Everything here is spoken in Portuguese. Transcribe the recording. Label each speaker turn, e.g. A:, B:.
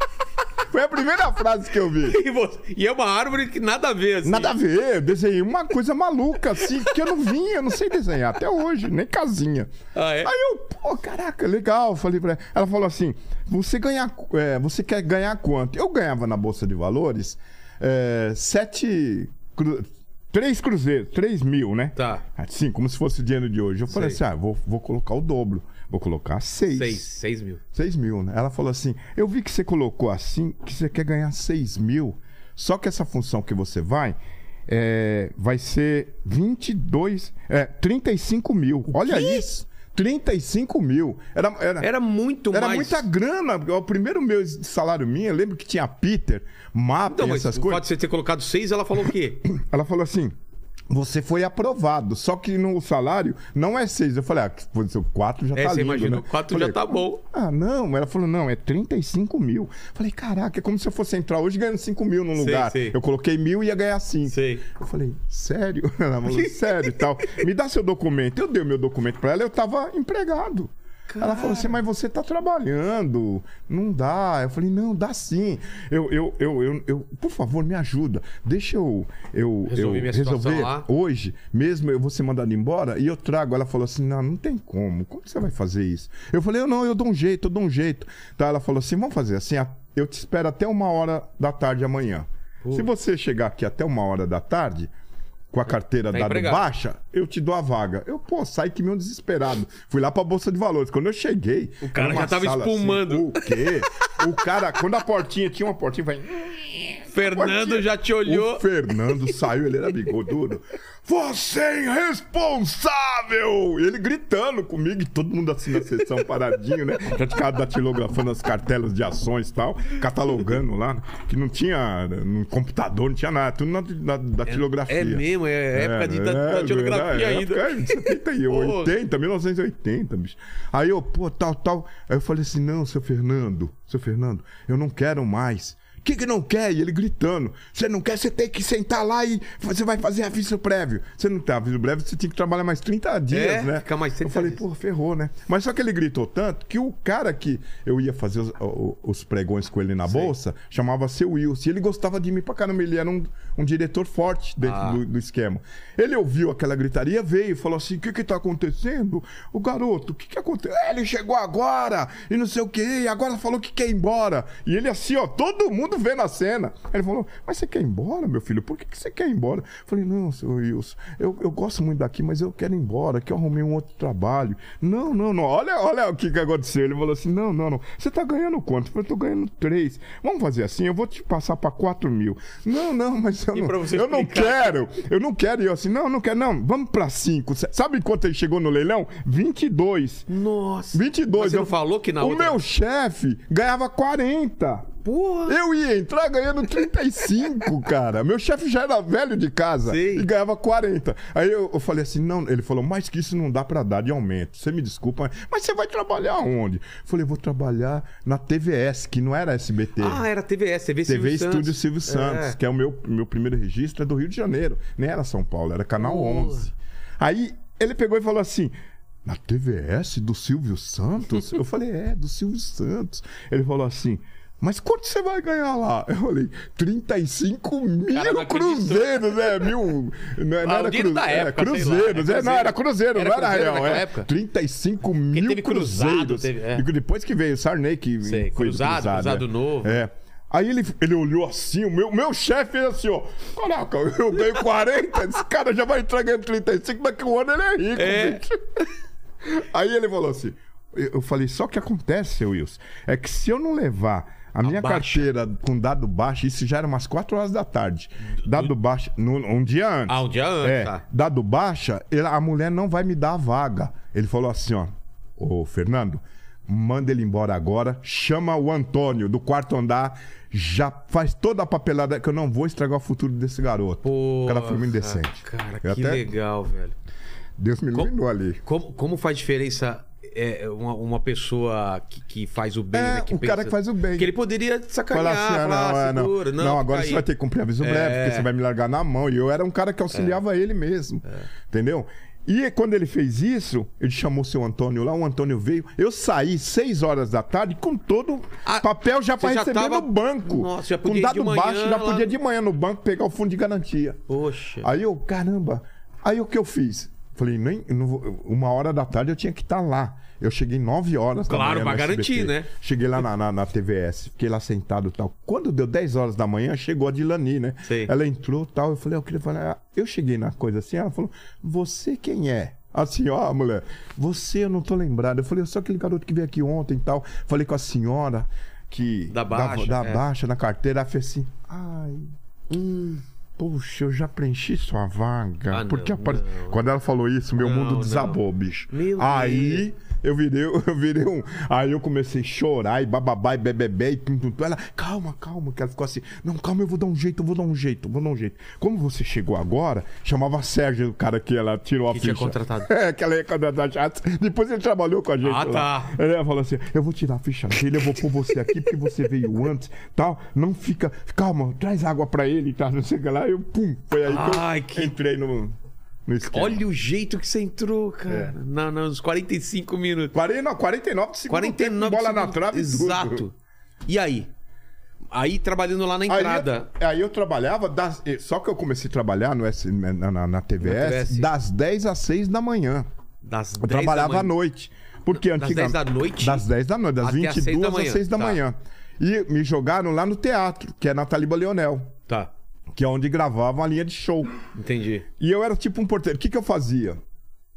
A: Foi a primeira frase que eu vi.
B: E, você- e é uma árvore que nada a ver, assim.
A: Nada a ver, eu desenhei uma coisa maluca, assim, que eu não vinha, eu não sei desenhar até hoje, nem casinha.
B: Ah, é?
A: Aí eu, pô, caraca, legal, falei pra ela. Ela falou assim: você ganhar, é, você quer ganhar quanto? Eu ganhava na Bolsa de Valores é, sete. cru- três cruzeiros, três mil, né?
B: Tá.
A: Assim, como se fosse o dinheiro de hoje. Eu falei
B: Sei.
A: assim: ah, vou, vou colocar o dobro, vou colocar
B: Seis, seis mil.
A: 6 mil, né? Ela falou assim: Eu vi que você colocou assim, que você quer ganhar 6 mil. Só que essa função que você vai é, vai ser 22, é, 35 mil. Olha isso! 35 mil. Era, era,
B: Era muito
A: É. era
B: mais...
A: muita grana. O primeiro meu salário minha, eu lembro que tinha Peter, mapa
B: Então,
A: e
B: mas
A: essas
B: o
A: coisas.
B: fato de você ter colocado seis, ela falou o quê?
A: Ela falou assim. Você foi aprovado, só que no salário não é seis. Eu falei, ah, pô, seu quatro já
B: É,
A: tá
B: você
A: lindo,
B: imaginou,
A: né?
B: quatro
A: Falei,
B: já tá bom.
A: ah, não. Ela falou, não, é 35 mil. Falei, caraca, é como se eu fosse entrar hoje ganhando 5 mil num
B: Sei,
A: lugar.
B: sei.
A: Eu coloquei mil e ia ganhar 5.
B: Sei.
A: Eu falei, sério? Ela falou, sério e tal. Me dá seu documento. Eu dei o meu documento pra ela, eu tava empregado. Ela falou assim, mas você tá trabalhando, não dá. Eu falei, não, dá sim. Eu, eu, eu, eu, eu- por favor, me ajuda. Deixa eu, eu,
B: Resolvi
A: eu
B: minha situação
A: resolver
B: lá.
A: hoje, mesmo eu vou ser mandado embora, e eu trago. Ela falou assim: não, não tem como, como você vai fazer isso? Eu falei: eu não, eu dou um jeito, eu dou um jeito. Tá, ela falou assim: vamos fazer assim, a- eu te espero até uma hora da tarde amanhã. Se você chegar aqui até uma hora da tarde, com a carteira
B: Tá
A: dada
B: empregado.
A: baixa, eu te dou a vaga. Eu, pô, saí que meio desesperado. Fui lá pra Bolsa de Valores. Quando eu cheguei. O
B: cara já tava espumando.
A: o quê? o cara, quando a portinha tinha uma portinha, vai.
B: Fernando já te olhou.
A: O Fernando saiu, ele era bigodudo. Você é irresponsável! Ele gritando comigo e todo mundo assim na sessão paradinho, né? Já ficava datilografando as cartelas de ações e tal, catalogando lá, que não tinha no computador, não tinha nada, tudo na, na datilografia.
B: É mesmo, é época de da- datilografia
A: né? é,
B: ainda.
A: Época de 70 e
B: Porra.
A: 80, 1980, bicho. Aí eu, pô, tal, tal. Aí eu falei assim: não, seu Fernando, seu Fernando, eu não quero mais. O que, que não quer? E ele gritando. Você não quer, você tem que sentar lá e você vai fazer aviso prévio. Você não tem aviso prévio, você tinha que trabalhar mais 30 dias,
B: É,
A: né?
B: fica mais 30
A: Eu falei,
B: dias.
A: pô, ferrou, né? Mas só que ele gritou tanto que o cara que eu ia fazer os, o- os pregões com ele na bolsa chamava seu Wilson. E ele gostava de mim pra caramba. Ele era um, um diretor forte dentro
B: Ah,
A: do, do esquema. Ele ouviu aquela gritaria, veio e falou assim: o que que tá acontecendo? O garoto, o que que aconteceu? "É, Ele chegou agora e não sei o que, agora falou que quer ir embora. E ele assim, ó, todo mundo vendo a cena. Aí Ele falou: mas você quer ir embora, meu filho? Por que, que você quer ir embora? Eu falei: não, seu Wilson, eu, eu gosto muito daqui, mas eu quero ir embora, que eu arrumei um outro trabalho. Não, não, não. Olha, olha o que, que aconteceu. Ele falou assim: não, não, não. Você tá ganhando quanto? Eu falei, tô ganhando três. Vamos fazer assim, eu vou te passar pra quatro mil. Não, não, mas eu,
B: pra
A: não,
B: você
A: eu não
B: explicar?
A: quero. Eu não quero. E eu assim, não, não quero, não. Vamos pra cinco. Sabe quanto ele chegou no leilão? 22.
B: Nossa.
A: 22.
B: Mas você
A: eu-
B: não falou que na
A: O
B: outra-
A: meu chefe ganhava 40.
B: Porra.
A: Eu ia entrar ganhando 35, cara. Meu chefe já era velho de casa
B: Sei.
A: e ganhava 40. Aí eu, eu falei assim: não, ele falou, mas que isso não dá pra dar de aumento. Você me desculpa, mas você vai trabalhar onde? Eu falei, vou trabalhar na TVS, que não era SBT.
B: Ah, era TVS, TV Silvio
A: TV
B: Santos.
A: É. Estúdio Silvio Santos,
B: É.
A: que é o meu, meu primeiro registro, é do Rio de Janeiro. Nem era São Paulo, era Canal 11. Aí ele pegou e falou assim. Na TVS do Silvio Santos? Eu falei, é, do Silvio Santos. Ele falou assim, mas quanto você vai ganhar lá? Eu falei, 35 mil
B: Cara, não acreditou.
A: cruzeiros, né? Mil. Não,
B: Ah, o
A: não era
B: dinheiro
A: cruzeiro,
B: da
A: era
B: época, sei lá, é
A: cruzeiros. é, não,
B: cruzeiro.
A: era cruzeiro,
B: Era
A: não era
B: cruzeiro
A: real.
B: naquela
A: É,
B: época?
A: 35 mil
B: teve cruzado,
A: cruzeiros.
B: teve- é.
A: Depois que veio o Sarney, que
B: Sei,
A: foi do
B: cruzado, cruzado
A: né?
B: novo.
A: É. Aí ele, ele olhou assim, o meu, meu chefe fez assim, ó. Caraca, eu ganho 40, esse cara já vai entrar ganhando 35, daqui a um ano ele é rico,
B: É.
A: bicho. Aí ele falou assim. Eu eu falei, só que acontece, seu Wilson, é que se eu não levar a minha
B: baixa.
A: carteira com dado baixo, isso já era umas 4 horas da tarde. Dado baixo, no- um dia antes.
B: Ah, um dia antes,
A: É,
B: tá.
A: dado baixa, ele- a mulher não vai me dar a vaga. Ele falou assim, ó. Ô, Fernando, manda ele embora agora. Chama o Antônio do quarto andar. Já faz toda a papelada que eu não vou estragar o futuro desse garoto. o cara foi muito
B: Porra, Ah,
A: indecente.
B: Cara, que
A: Eu até-
B: legal, velho.
A: Deus me iluminou ali.
B: Como, como faz diferença é, uma, uma pessoa que, que faz o bem,
A: É,
B: né?
A: o cara que faz o bem.
B: Que ele poderia te sacanear,
A: Falar assim, ah,
B: falar,
A: não, é, não.
B: segura,
A: Não,
B: fica
A: agora você
B: aí.
A: vai ter que cumprir aviso breve,
B: É.
A: porque você vai me largar na mão. E eu era um cara que auxiliava ele mesmo. Entendeu? E quando ele fez isso, ele chamou seu Antônio lá, o Antônio veio. Eu saí seis horas da tarde com todo o
B: Ah,
A: papel já para
B: você já
A: receber
B: tava-
A: no banco.
B: Nossa, já
A: com
B: podia ir
A: dado
B: de manhã
A: baixo, já
B: lá-
A: podia de manhã no banco pegar o fundo de garantia.
B: Poxa.
A: Aí eu, caramba. Aí o que eu fiz? Falei, nem, eu não vou- uma hora da tarde eu tinha que estar lá. Eu cheguei nove horas da
B: Claro,
A: manhã
B: pra
A: no SBT.
B: garantir, né?
A: Cheguei lá na, na, na TVS, fiquei lá sentado e tal. Quando deu 10 horas da manhã, chegou a Dilani, né?
B: Sei.
A: Ela entrou e tal. Eu falei, "Ah, eu queria falar. Eu cheguei na coisa assim, ela falou, você quem é? Assim, ó, mulher, você eu não tô lembrado. Eu falei, eu sou aquele garoto que veio aqui ontem e tal. Falei com a senhora que.
B: Da baixa,
A: Da,
B: é.
A: baixa na carteira. Ela fez assim, ai. Hum, Poxa, eu já preenchi sua vaga.
B: Ah,
A: porque
B: não,
A: apare-
B: não.
A: quando ela falou isso, meu
B: Não,
A: mundo
B: não.
A: desabou, bicho.
B: Meu
A: aí eu virei, eu virei um. Aí eu comecei a chorar e bababá e bebebé e tum, tum, tum. Ela, calma, calma, que ela ficou assim, não, calma, eu vou dar um jeito, eu vou dar um jeito, eu vou dar um jeito. Como você chegou agora, chamava Sérgio, o cara que ela tirou a
B: Que tinha
A: ficha.
B: contratado.
A: É, que ela ia contratar já. Depois ele trabalhou com a gente.
B: Ah,
A: lá.
B: tá.
A: Ela falou assim: eu vou tirar a ficha dele, eu vou pôr você aqui, porque você veio antes, tal. Não fica. Calma, traz água pra ele, tá? Não sei o que lá. Eu, pum, foi aí que eu
B: Ai, que-
A: entrei no, no esquema.
B: Olha o jeito que você entrou,
A: É.
B: cara. Na, nos 45 minutos.
A: 40, não, 49 de segundo
B: 49
A: tempo, bola na
B: segundos.
A: trave e tudo.
B: Exato. E aí? Aí trabalhando lá na entrada.
A: Aí, aí eu trabalhava, das- só que eu comecei a trabalhar no S, na, na- na TVS,
B: Na TVS.
A: das 10 às 6 da manhã.
B: Das
A: Eu
B: 10
A: trabalhava
B: da
A: à
B: manhã.
A: noite. Porque
B: Das 10 da noite?
A: Das 10 da noite, das
B: Até às
A: 22
B: seis da manhã,
A: às 6 da
B: tá.
A: manhã. E me jogaram lá no teatro, que é na Taliba Leonel,
B: Tá,
A: que é onde gravavam a linha de show.
B: entendi.
A: E eu era tipo um porteiro. O que, que eu fazia?